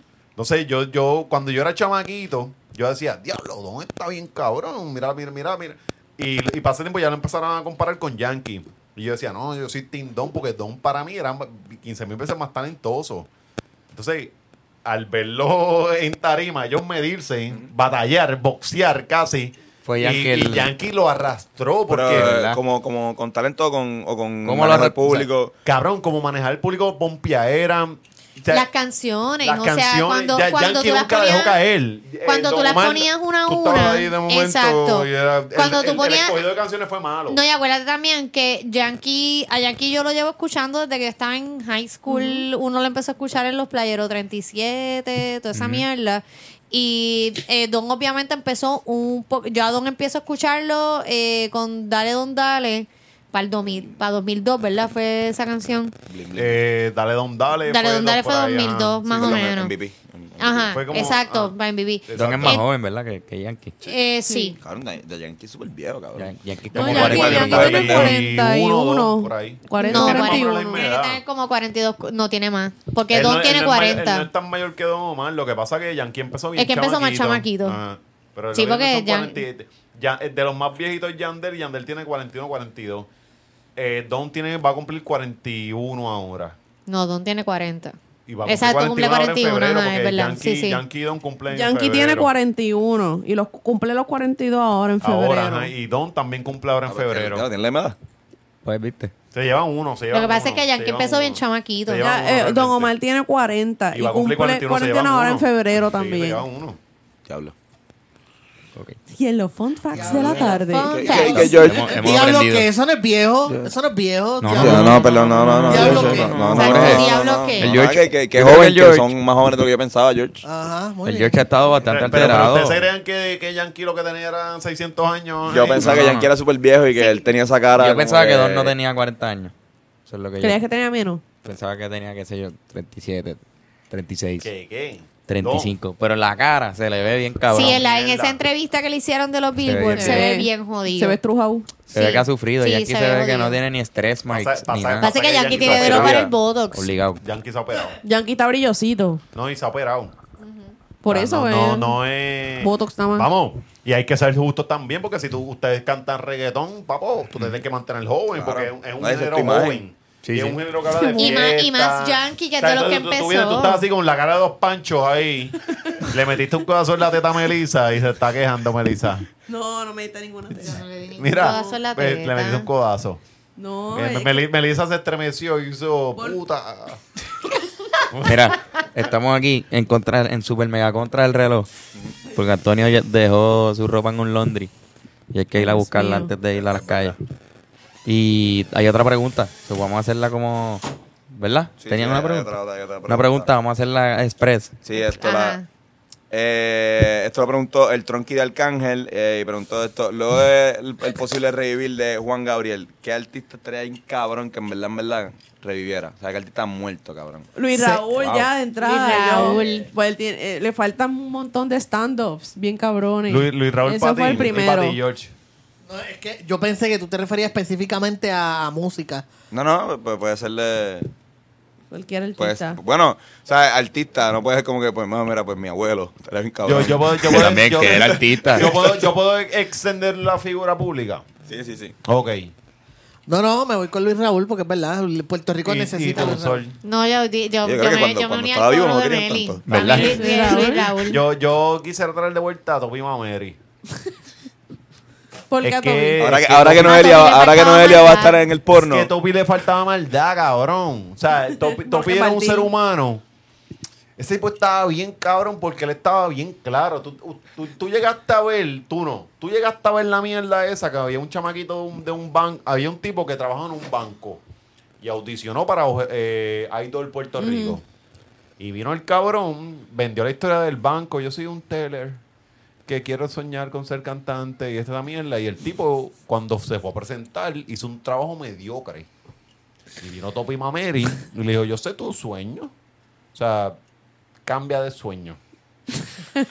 Entonces, yo, yo, cuando yo era chamaquito, yo decía, diablo, Don está bien cabrón, mira, mira, mira, mira. Y, y pasé tiempo ya lo empezaron a comparar con Yankee. Y yo decía, no, yo soy Team Don, porque Don para mí era 15 mil veces más talentoso. Entonces, al verlo en tarima, ellos medirse, batallar, boxear casi. Fue y- Yankee y, el- Yankee lo arrastró porque, Pero, eh, ¿verdad? como, como con talento o con, o con ¿Cómo lo manejo re- del público. cabrón, como manejar el público pompiaera. o sea, las canciones, las o sea, canciones, cuando, ya- cuando Yankee tú las nunca ponías, dejó caer. Eh, cuando tú Don las Omar, ponías una a tú estabas una, ahí de momento exacto. y era- el- Cuando tú el- el ponías- escogido de canciones fue malo. No, y acuérdate también que Yankee, a Yankee yo lo llevo escuchando desde que estaba en high school. Uno lo empezó a escuchar en los Playeros 37, toda esa mierda. Y eh, Don obviamente empezó un poco. Yo a Don empiezo a escucharlo eh, con Dale Don Dale para el 2000, para 2002, ¿verdad? Fue esa canción. Blim, blim. Eh, dale Don Dale. Dale Don dos Dale por fue ahí, ajá. 2002, Sí, más fue o como menos. MVP. Ajá, Fue como- exacto, ah. para MVP. Don es más Eh, joven, ¿verdad? Que, que Yankee. Eh, sí. Cabrón, de, de Yankee es súper viejo, cabrón. Yan- Yankee es No, como ya aquí, 40. ya aquí cuarenta tiene y 41. dos, por ahí. 40, No, Tiene más o 41. menos la misma Tiene edad. que tener como 42, no tiene más. Porque Él Don no- él tiene no es mayor- 40. él no es tan mayor que Don Omar. Lo que pasa es que Yankee empezó bien Es que empezó más chamaquito. Ajá. Pero Sí, lo que porque tiene son Yan- 47. Ya- eh, de los más viejitos Yandel, Yandel tiene 41, 42. Eh, Don tiene, va a cumplir 41 ahora. No, Don tiene 40. Y va a cumplir Exacto, cumple 41 41, ahora en febrero, ajá, es porque verdad. Yankee, sí, sí. Yankee y Don cumplen en Yankee tiene febrero. 41 y los cumple los 42 ahora en febrero. Ahora, ajá, y Don también cumple ahora en Claro, febrero. tiene la misma edad. Pues viste. Se llevan uno, se Lo llevan que pasa es uno, que se Yankee llevan empezó bien uno. chamaquito. Se Ya, llevan eh, uno realmente. Don Omar tiene 40 y, Y va a cumplir cumple 41, 41, se llevan ahora en uno. febrero Sí, se también. llevan uno. Diablo. Ok. Y en los fun facts de la tarde. Fun Que- facts. que- que George- Hemos- hemos Diablo, aprendido. que eso no es viejo. Eso no es viejo. No, No, no, perdón, no, no, no. Diablo George, que- no, no, no, Exacto, no, no, diablo no, no, que- no, El George- que- que- que yo creo joven, que el que George- son más jóvenes de lo que yo pensaba, George. Ajá, muy El bien. George ha estado bastante Pero, pero, pero alterado. ustedes se crean que, que Yankee lo que tenía eran 600 años. Yo eh? pensaba no, que no, Yankee no. era súper viejo y que él tenía esa cara. Yo como pensaba que Don no tenía 40 años. Eso es lo que yo ¿Creías que tenía menos? pensaba que tenía, qué sé yo, 37, 36, ¿Qué, qué? 35. Pero en la cara se le ve bien cabrón. Sí, en, la- en Mierda. esa entrevista que le hicieron de los ve Billboard bien. se ve Sí. bien jodido. Se ve estrujado. Se ve Sí. que ha sufrido Sí, y aquí se, ve que no tiene ni estrés, Mike. pasa- ni nada. Pasa que Yankee Yankee tiene se dinero para opera. el Botox. Obligado. Don. Yankee se ha operado. Yankee está brillosito. No, y se ha operado. Por Ah, eso eh. no, es. No, no es. Botox nada más. Vamos. Y hay que ser justos también, porque si tú, ustedes cantan reggaetón, papo, tú tienes que mantener el joven, Claro. porque es un- es un No, esa es género tu imagen. joven. Sí, y es sí. un género que habla de Y más- y más fiesta. yankee, que es de lo tú- que tú, empezó. Tú, vienes, tú estás así con la cara de dos panchos ahí. le metiste un codazo en la teta a Melissa y se está quejando Melissa. No, no me diste ninguna teta. Mira, Codazo en la pues, le teta. metiste un codazo. No, Eh, es que- Meli- Melissa se estremeció y hizo Por- puta. Mira, estamos aquí en contra, en super mega contra del reloj. Porque Antonio ya dejó su ropa en un laundry. Y hay que ir a Dios buscarla mío. antes de ir a las calles. Y hay otra pregunta. que vamos a hacerla como. ¿Verdad? Sí, Tenían sí, una hay pregunta. otra- hay otra Una pregunta, vamos a hacerla express. Sí, esto Ajá. la. Eh, esto lo preguntó el Tronqui de Arcángel eh, y preguntó esto. Luego del el posible revivir de Juan Gabriel, ¿qué artista estaría un cabrón que en verdad, en verdad reviviera? O sea, ¿qué artista muerto, cabrón? Luis Sí. Raúl Wow. ya de entrada. Luis ya- Raúl. pues él tiene- eh, le faltan un montón de stand-ups, bien cabrones. Luis, Luis Raúl Ese Pati, fue el Luis primero. Pati George. No, es que yo pensé que tú te referías específicamente a, a música. No, no, pues puede ser de. Cualquier Pues, artista. bueno, o sea, artista, no puede ser como que, pues, mira, mira pues mi abuelo, estaría bien Yo, cabrón. yo puedo, yo puedo, También, yo- que era artista. Yo puedo, yo puedo extender la figura pública. Sí, sí, sí. Ok. No, no, me voy con Luis Raúl porque es verdad, Puerto Rico Y- y necesita a con Luis sol. Raúl. No, yo, di- yo, Yo creo yo que me, cuando- yo me cuando uní estaba al vivo coro no de querían Meli. tanto. A mí ¿Verdad? Luis- Luis- Luis Raúl. Yo, yo quisiera traer de vuelta a Topi Mameri. Porque es a Toby- que- Ahora que, Eh, que ahora que Toby- Noelia, va- ahora que Toby me Noelia va a acaba estar de en el porno. Es que Topi le faltaba maldad, cabrón. O sea, Topi, Topi era un Martín. ser humano. Ese tipo estaba bien cabrón porque él estaba bien claro. Tú, tú- tú llegaste a ver, tú no, tú llegaste a ver la mierda esa que había un chamaquito de un, banco, había un tipo que trabajaba en un banco y audicionó para eh, Idol Puerto Rico. Y vino el cabrón, vendió la historia del banco, yo soy un teller que quiero soñar con ser cantante y esta mierda. Y el tipo, cuando se fue a presentar, hizo un trabajo mediocre. Y vino Topi Mameri y le dijo, yo sé tu sueño. O sea, cambia de sueño.